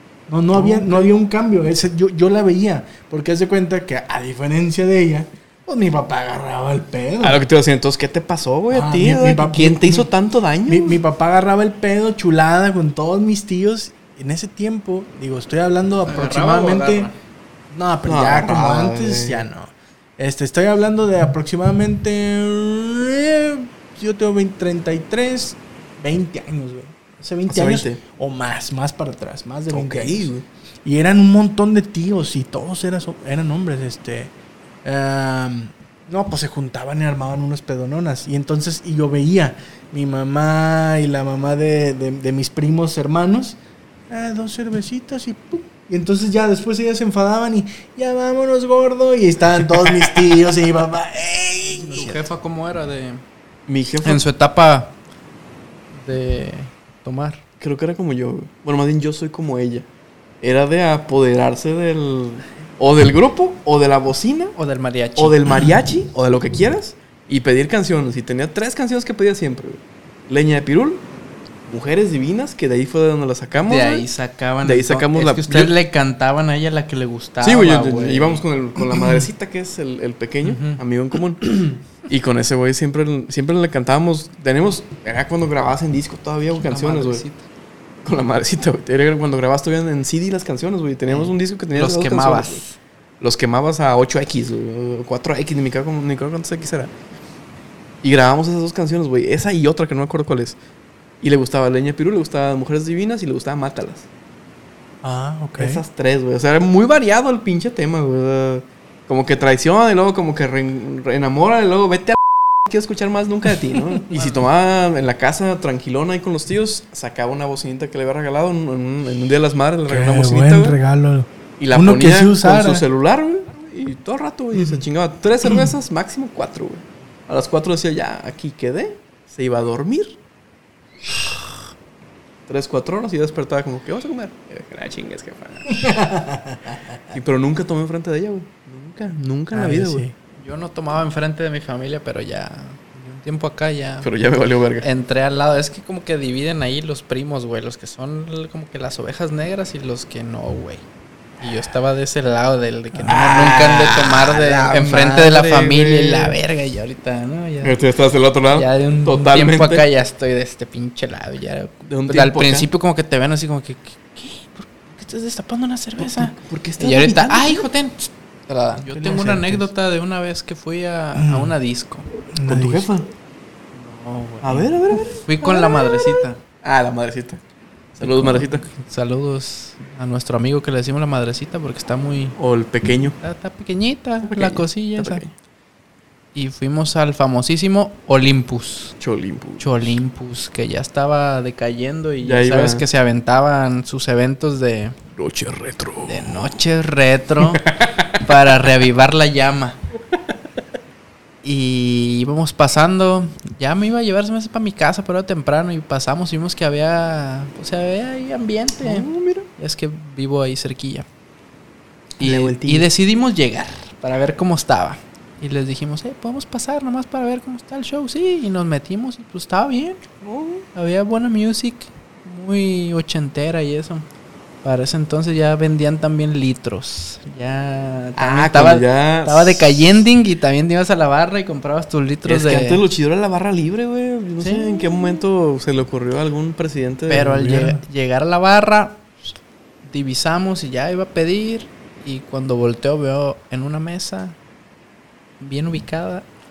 No, no había, no había un cambio. Ese, yo, yo la veía. Porque hace cuenta que, a diferencia de ella, pues mi papá agarraba el pedo. A Ah, lo que te iba a decir, entonces, ¿qué te pasó, güey, a Ah, ti? mi- mi güey? pap- ¿Quién te mi- hizo tanto daño? Mi, mi papá agarraba el pedo chulada con todos mis tíos. En ese tiempo, digo, estoy hablando ¿Agarraba o aproximadamente. agarra? No, pero No, ya como agarraba, antes, güey. ya no. Este, estoy hablando de aproximadamente. eh, Yo tengo 20, 33, 20 años, güey. Hace 20 Hace años 20. o más, más para atrás, más de 20 Ok, años. güey. Y eran un montón de tíos y todos eran, eran hombres, este... ehm, no, pues se juntaban y armaban unas pedononas. Y entonces, y yo veía mi mamá y la mamá de, de- de mis primos hermanos, ah, dos cervecitas y pum. Y entonces ya después ellas se enfadaban y ya vámonos gordo. Y estaban todos mis tíos y mi papá. ¿Tu ¡Ey! jefa cómo era de, Mi jefa, en su etapa de tomar? creo que era como yo, güey. Bueno, más bien yo soy como ella. Era de apoderarse del. O del grupo, o de la bocina, O del mariachi. o del mariachi, o de lo que quieras. Y pedir canciones. Y tenía tres canciones que pedía siempre, güey. Leña de Pirul, Mujeres Divinas, que de ahí fue de donde la sacamos. De güey. ahí sacaban. De ahí el to- sacamos es la- que ustedes yo- le cantaban a ella la que le gustaba. Sí, güey, yo- yo- güey. íbamos con, el- con la madrecita que es el, el pequeño, Ujú. amigo en común. y con ese güey siempre, siempre le cantábamos. Tenemos, era cuando grababas en disco todavía güey, La canciones, güey. madrecita. Con la madrecita, güey. Era cuando grababas todavía en CD las canciones, güey. Teníamos un disco que tenía Los dos canciones, güey. quemabas. Los quemabas a 8X, güey, o 4X, ni me acuerdo cómo- ni me acuerdo cuántos X era. Y grabamos esas dos canciones, güey. Esa y otra que no me acuerdo cuál es. Y le gustaba Leña Pirú, le gustaba Mujeres Divinas y le gustaba Mátalas. Ah, ok. Esas tres, güey. O sea, era muy variado el pinche tema, güey. O sea, Como que traiciona y luego como que re- reenamora y luego vete a la quiero escuchar más nunca de ti, ¿no? y si tomaba en la casa tranquilona ahí con los tíos, sacaba una bocinita que le había regalado en un, en un día de las madres, le Qué regaló una bocinita, buen güey. regalo. Y la Uno que ponía sí usara. con su celular, güey. Y todo el rato, güey, se chingaba. Tres cervezas, máximo cuatro, güey. A las cuatro decía, ya, aquí quedé. Se iba a dormir. 3, 4 horas y yo despertaba como, ¿qué vas a comer? Y yo dije, "Nah, chingues, jefa. y, pero nunca tomé enfrente de ella, güey. Nunca, nunca en la Ah, vida, sí. güey. Yo no tomaba enfrente de mi familia, pero ya. de Un tiempo acá ya. Pero ya me valió verga. Entré al lado. Es que como que dividen ahí los primos, güey. Los que son l- como que las ovejas negras y los que no, güey. Y yo estaba de ese lado del de que no, nunca han de tomar de, la enfrente de Ah, la madre, familia y güey. la verga. Y ahorita, ¿no? Ya, Tú estás del otro lado. ya de un totalmente. tiempo acá ya estoy de este pinche lado. Ya, De un Pues, al tiempo acá. principio como que te ven así como que... ¿Qué? ¿Qué? ¿Por qué estás destapando una cerveza? ¿Por qué estás Y ahorita, vomitando? ay, joten. Te la dan. Yo Qué tengo una inocentes. anécdota de una vez que fui a, a Mm. una disco. Con tu Nadie. jefa. No, güey. A ver, a ver, a ver. Fui con la madrecita. Ah, la madrecita. Saludos, madrecita. Saludos a nuestro amigo que le decimos la madrecita porque está muy... O el pequeño. Está, está pequeñita pequeña, la cosilla está esa. pequeña. Y fuimos al famosísimo Olympus. Cholimpu. Cholimpus, que ya estaba decayendo y Ya ya, iba- sabes que se aventaban sus eventos de, Noche retro. de noche retro para reavivar la llama. Y íbamos pasando, ya me iba a llevarse meses para mi casa, pero era temprano y pasamos y vimos que había, o sea, había ahí ambiente. No, Ah, mira. Es que vivo ahí cerquilla. Y, La vueltilla. y decidimos llegar para ver cómo estaba. Y les dijimos, eh, podemos pasar nomás para ver cómo está el show. Sí, y nos metimos y pues estaba bien. No. Había buena music, muy ochentera y eso. Para ese entonces ya vendían también litros. Ya también Ah, estaba, cuando ya- estaba decayendo y también te ibas a la barra y comprabas tus litros Es de. que antes lo chido era la barra libre, güey. Yo No Sí. sé en qué momento se le ocurrió a algún presidente. de Pero al gobierno. llega- llegar a la barra, divisamos y ya iba a pedir. Y cuando volteo veo en una mesa bien ubicada